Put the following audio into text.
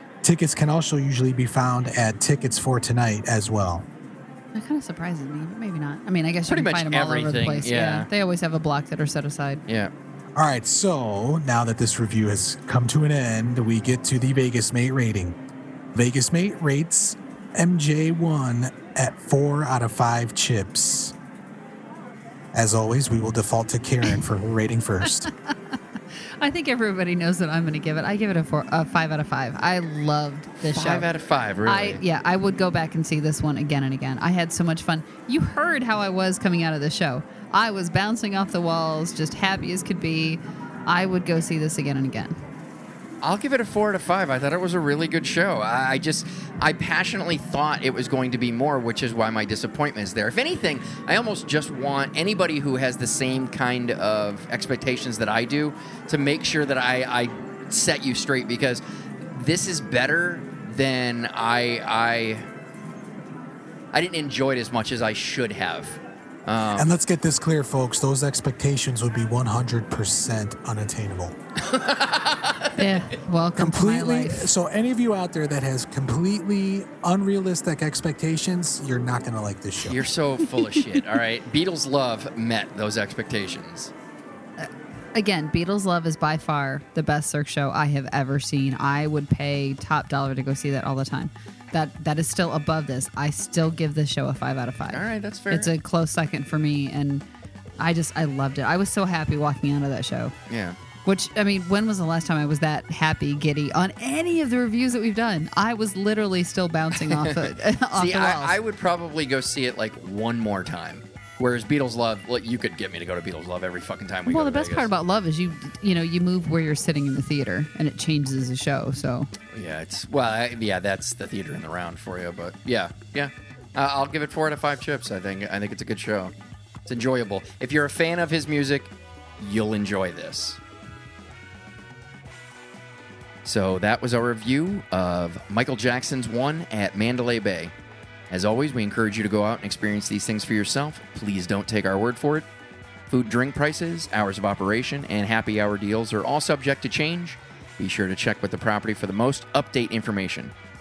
Tickets can also usually be found at Tickets for Tonight as well. That kind of surprises me, but maybe not. I mean, I guess Pretty you can much find them all over the everything, place. yeah. they always have a block that are set aside. Yeah. All right, so now that this review has come to an end, we get to the Vegas Mate rating. Vegas Mate rates MJ1 at 4 out of 5 chips. As always, we will default to Karen for her rating first. I think everybody knows that I'm going to give it. I give it a four, a five out of five. I loved this show. Five out of five, really. I yeah, I would go back and see this one again and again. I had so much fun. You heard how I was coming out of the show. I was bouncing off the walls, just happy as could be. I would go see this again and again. I'll give it a four out of five. I thought it was a really good show. I I just, I passionately thought it was going to be more, which is why my disappointment is there. If anything, I almost just want anybody who has the same kind of expectations that I do to make sure that I, I set you straight because this is better than I, I, I didn't enjoy it as much as I should have. Um, and let's get this clear, folks those expectations would be 100% unattainable. Yeah, welcome to my Completely. life. So, any of you out there that has completely unrealistic expectations, you're not going to like this show. you're so full of shit. All right, Beatles love met those expectations. Again, Beatles Love is by far the best Cirque show I have ever seen. I would pay top dollar to go see that all the time. That that is still above this. I still give this show a five out of five. All right, that's fair. It's a close second for me, and I just I loved it. I was so happy walking out of that show. yeah. Which I mean, when was the last time I was that happy, giddy on any of the reviews that we've done? I was literally still bouncing off the off See, the walls. I, I would probably go see it like one more time. Whereas Beatles Love, like, you could get me to go to Beatles Love every fucking time we well, go. to the best part Vegas. about love is you, you know, you move where you're sitting in the theater, and it changes the show. So yeah, it's well, I, yeah, that's the theater in the round for you. But yeah, yeah, uh, I'll give it four out of five chips. I think I think it's a good show. It's enjoyable. If you're a fan of his music, you'll enjoy this. So that was our review of Michael Jackson's one at Mandalay Bay. As always, we encourage you to go out and experience these things for yourself. Please don't take our word for it. Food, drink prices, hours of operation, and happy hour deals are all subject to change. Be sure to check with the property for the most update information.